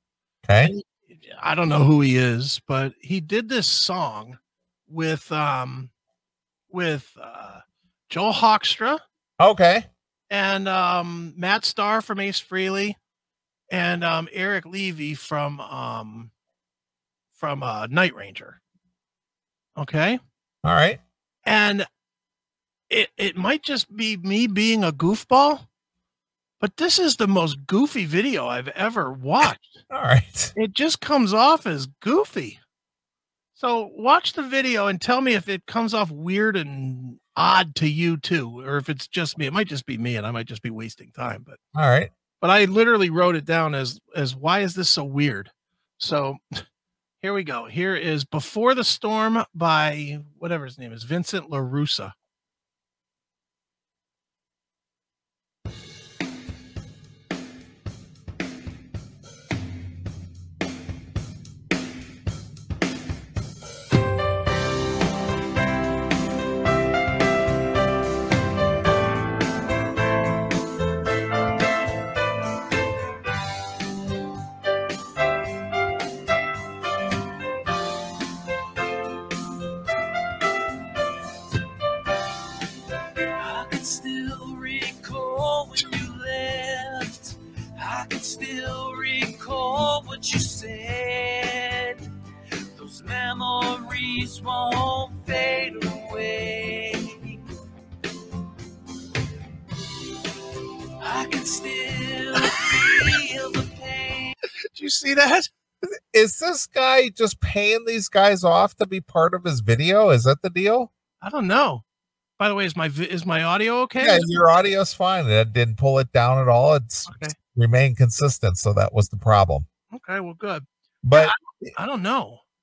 Okay. I don't know who he is, but he did this song with um with uh Joel Hoekstra. Okay. and um, Matt Starr from Ace Freely, and um, Eric Levy from um, from uh, Night Ranger. Okay, All right. and it it might just be me being a goofball, but this is the most goofy video I've ever watched. All right. it just comes off as goofy. So watch the video and tell me if it comes off weird and odd to you too, or if it's just me. It might just be me, and I might just be wasting time. But All right. but I literally wrote it down as as why is this so weird? So here we go. Here is Before the Storm by whatever his name is, Vincent LaRussa. I can still recall when you left. I can still recall what you said. Those memories won't fade away. I can still feel the pain. Did you see that? Is this guy just paying these guys off to be part of his video? Is that the deal? I don't know. By the way, is my vi- is my audio okay? Yeah, your audio's fine. It didn't pull it down at all. It's Okay. remained consistent, so that was the problem. Okay. Well, good. But I don't know.